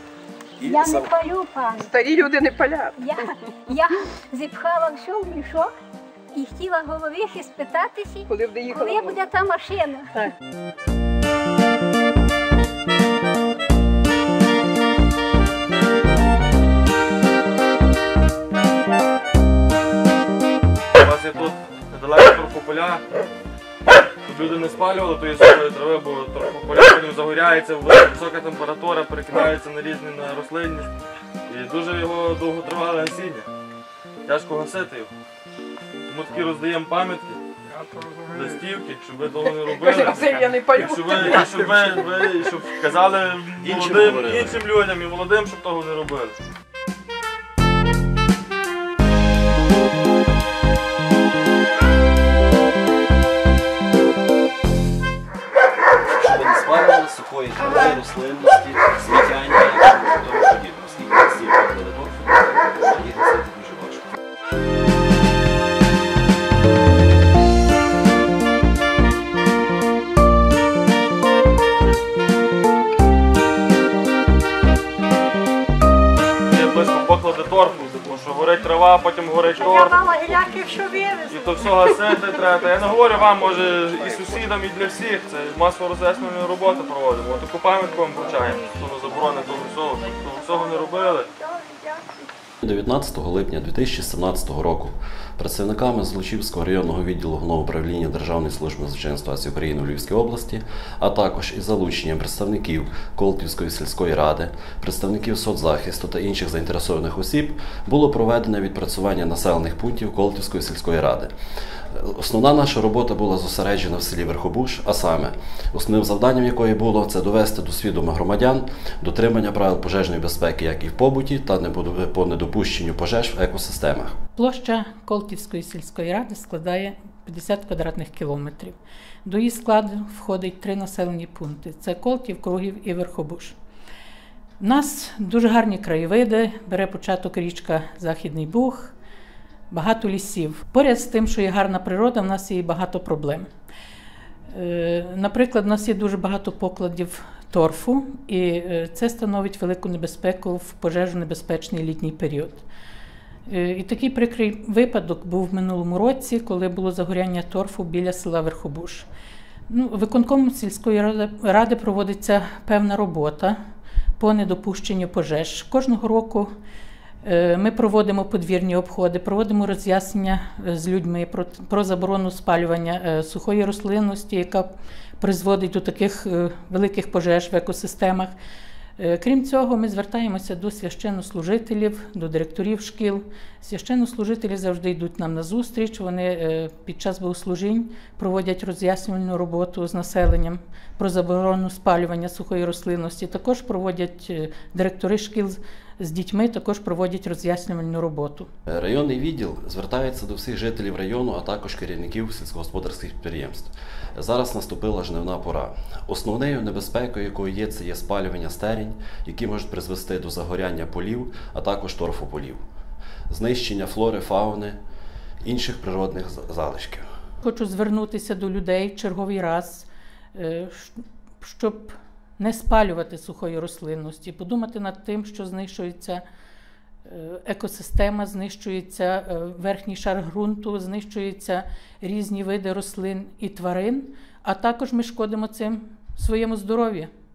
І я не палю, пан. Старі люди не палять. Я, я зіпхала все в мішок і хотіла головихи спитатися, Коли коли буде та машина. Щоб люди не спалювали тої сухої трави, бо потім загоряється, висока температура, перекидається на різні на рослинність. І дуже його довготривале гасіння. Тяжко гасити його. Тому такі роздаємо пам'ятки, листівки, щоб ви того не робили. Я не палю. І щоб ви, і щоб ви, ви щоб казали молодим, іншим людям і молодим, щоб того не робили. Сухої трави, рослинності, сміттяння і тому подібне. Оскільки у вас є поклади їх гасити дуже важко. Близько поклади торфу, тому що горить трава, потім горить Я мала гіляків, що вивезли. І то все гасити треба. Я не говорю вам, може і сусідам, і для всіх. Це масово роз'яснювальні роботи проводимо. От таку пам'ятку вам вручаємо. Що заборони того всього, щоб того всього не робили. 19 липня 2017 року працівниками Злочівського районного відділу головного управління Державної служби надзвичайної ситуації України у Львівській області, а також із залученням представників Колпівської сільської ради, представників соцзахисту та інших заінтересованих осіб було проведено відпрацювання населених пунктів Колпівської сільської ради. Основна наша робота була зосереджена в селі Верхобуш, а саме основним завданням якої було це довести до свідома громадян дотримання правил пожежної безпеки як і в побуті, та не по недопущенню пожеж в екосистемах. Площа Колтівської сільської ради складає 50 квадратних кілометрів. До її складу входить три населені пункти: це Колтів, Кругів і Верхобуш. У нас дуже гарні краєвиди, бере початок річка Західний Буг, багато лісів. Поряд з тим, що є гарна природа, в нас є багато проблем. Е, Наприклад, у нас є дуже багато покладів торфу, і е, це становить велику небезпеку в пожежонебезпечний літній період. Е, І такий прикрий випадок був в минулому році, коли було загоряння торфу біля села Верхобуш. Ну, виконкомом сільської ради, проводиться певна робота по недопущенню пожеж. Кожного року е, ми проводимо подвірні обходи, проводимо роз'яснення з людьми про, про заборону спалювання сухої рослинності, яка призводить до таких е, великих пожеж в екосистемах. Е, Крім цього, ми звертаємося до священнослужителів, до директорів шкіл. Священнослужителі завжди йдуть нам на зустріч. Вони е, під час богослужінь проводять роз'яснювальну роботу з населенням про заборону спалювання сухої рослинності. Також проводять директори шкіл з- дітьми, також проводять роз'яснювальну роботу. Районний відділ звертається до всіх жителів району, а також керівників сільськогосподарських підприємств. Зараз наступила жнивна пора. Основною небезпекою, якою є, це є спалювання стерень, які можуть призвести до загоряння полів, а також торфополів, знищення флори, фауни, інших природних залишків. Хочу звернутися до людей в черговий раз, е, щоб не спалювати сухої рослинності, подумати над тим, що знищується е, екосистема, знищується е, верхній шар ґрунту, знищуються різні види рослин і тварин, а також ми шкодимо цим своєму здоров'ю.